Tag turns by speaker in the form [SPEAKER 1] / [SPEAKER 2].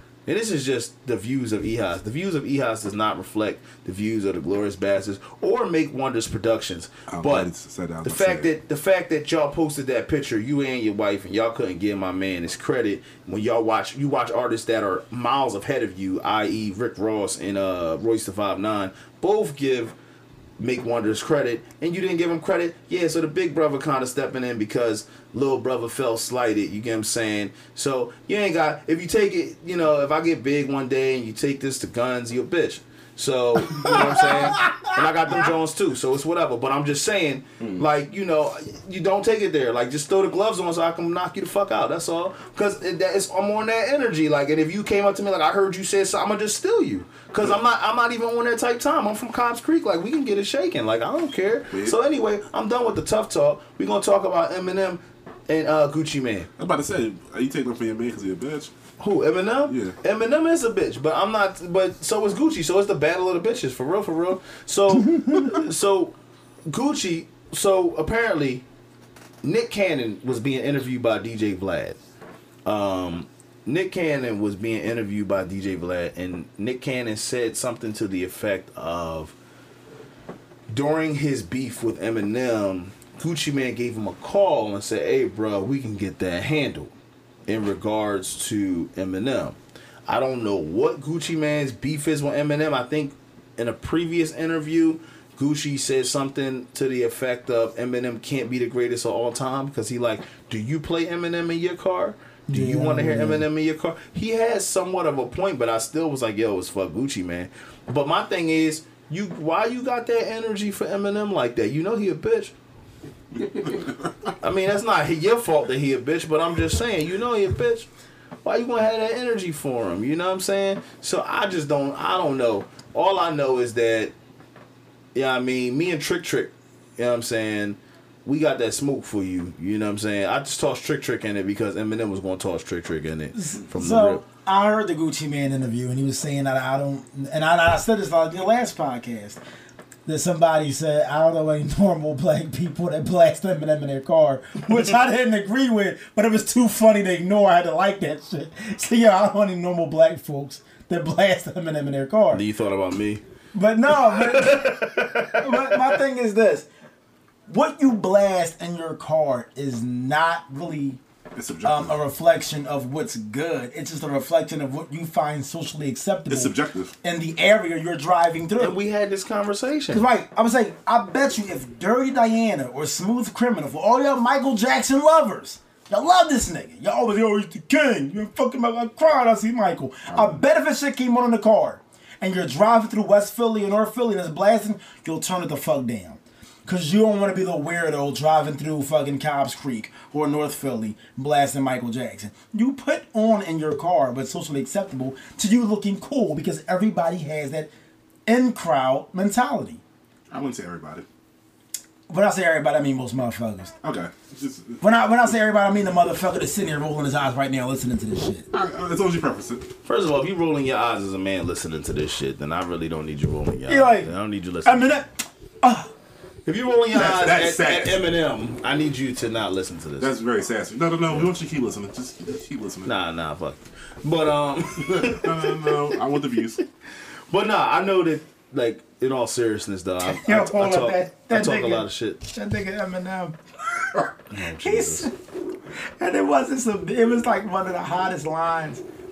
[SPEAKER 1] And this is just the views of EHOS. The views of EHOS does not reflect the views of the Glorious Bastards or Make Wonders Productions.
[SPEAKER 2] I'm
[SPEAKER 1] but. The fact that the fact that y'all posted that picture, you and your wife, and y'all couldn't give my man his credit when y'all watch you watch artists that are miles ahead of you, i.e. Rick Ross and uh, Royce the Five Nine, both give Make Wonders credit, and you didn't give him credit. Yeah, so the big brother kind of stepping in because little brother felt slighted. You get what I'm saying? So you ain't got if you take it, you know, if I get big one day and you take this to guns, you a bitch. So you know what I'm saying? And I got them Jones too, so it's whatever. But I'm just saying, like you know, you don't take it there. Like just throw the gloves on so I can knock you the fuck out. That's all. Because it, that is, I'm on that energy. Like, and if you came up to me like I heard you say something, I'm gonna just steal you. Cause I'm not, I'm not even on that type time. I'm from Cobbs Creek. Like we can get it shaking. Like I don't care. So anyway, I'm done with the tough talk. We're gonna talk about Eminem and uh, Gucci
[SPEAKER 2] Mane. I'm about to say, are you taking them for your man because he a bitch?
[SPEAKER 1] Who Eminem?
[SPEAKER 2] Yeah.
[SPEAKER 1] Eminem is a bitch, but I'm not. But so is Gucci. So it's the battle of the bitches for real, for real. So, so Gucci. So apparently, Nick Cannon was being interviewed by DJ Vlad. Um, Nick Cannon was being interviewed by DJ Vlad, and Nick Cannon said something to the effect of, during his beef with Eminem, Gucci Mane gave him a call and said, "Hey, bro, we can get that handled." In regards to Eminem. I don't know what Gucci Mane's beef is with Eminem. I think in a previous interview, Gucci said something to the effect of Eminem can't be the greatest of all time because he like, do you play Eminem in your car? Do you want to hear. Eminem in your car? He has somewhat of a point, but I still was like, yo, it's fuck Gucci, man. But my thing is, you why you got that energy for Eminem like that? You know he a bitch. I mean, that's not your fault that he a bitch, but I'm just saying, you know he a bitch. Why you gonna have that energy for him? You know what I'm saying? So I just don't. I don't know. All I know is that, yeah, I mean, me and Trick Trick, you know what I'm saying. We got that smoke for you. You know what I'm saying? I just tossed Trick Trick in it because Eminem was gonna toss Trick Trick in it from the
[SPEAKER 3] So
[SPEAKER 1] rip.
[SPEAKER 3] I heard the Gucci Mane interview, and he was saying that I don't, and I, I said this on the last podcast that somebody said I don't know any normal black people that blast Eminem in their car, which I didn't agree with, but it was too funny to ignore. I had to like that shit. So yeah, I don't know any normal black folks that blast Eminem in their car.
[SPEAKER 1] You thought about me?
[SPEAKER 3] But no, but, but my thing is this: what you blast in your car is not really
[SPEAKER 2] It's subjective.
[SPEAKER 3] um, a reflection of what's good. It's just a reflection of what you find socially acceptable.
[SPEAKER 2] It's subjective.
[SPEAKER 3] in the area you're driving through.
[SPEAKER 1] And we had this conversation.
[SPEAKER 3] Right. I was saying, I bet you if Dirty Diana or Smooth Criminal, for all y'all Michael Jackson lovers, y'all love this nigga. Y'all always, yo, he's the king. You're fucking, I cried, I see Michael. I bet if this shit came on in the car and you're driving through West Philly or North Philly and it's blasting, you'll turn it the fuck down. Cause you don't want to be the weirdo driving through fucking Cobbs Creek or North Philly blasting Michael Jackson. You put on in your car, but socially acceptable to you looking cool because everybody has that in crowd mentality.
[SPEAKER 2] I wouldn't say everybody.
[SPEAKER 3] When I say everybody, I mean most motherfuckers.
[SPEAKER 2] Okay. Just, uh,
[SPEAKER 3] When I when I say everybody, I mean the motherfucker that's sitting here rolling his eyes right now listening to this shit.
[SPEAKER 2] all right, uh, as long as you preface it.
[SPEAKER 1] First of all, if you rolling your eyes as a man listening to this shit, then I really don't need you rolling your eyes.
[SPEAKER 3] You're like,
[SPEAKER 1] I don't need you listening.
[SPEAKER 3] I
[SPEAKER 1] listening.
[SPEAKER 3] mean ah. that.
[SPEAKER 1] If you're rolling your
[SPEAKER 2] That's-
[SPEAKER 1] eyes
[SPEAKER 2] that's
[SPEAKER 1] at, at. Eminem, I need you to not listen to this.
[SPEAKER 2] That's very sassy. No, no, no. We want you to keep listening. Just, just keep listening.
[SPEAKER 1] nah, nah, fuck. But um,
[SPEAKER 2] No, no, no. I want the views.
[SPEAKER 1] but nah, I know that like in all seriousness though, I, I,
[SPEAKER 3] Yo,
[SPEAKER 1] I
[SPEAKER 3] hold up,
[SPEAKER 1] talk,
[SPEAKER 3] that-
[SPEAKER 1] I
[SPEAKER 3] that
[SPEAKER 1] talk a lot of shit.
[SPEAKER 3] That nigga Eminem.
[SPEAKER 1] Oh,
[SPEAKER 3] He's,
[SPEAKER 1] Jesus.
[SPEAKER 3] and it wasn't some. It was like one of the hottest lines,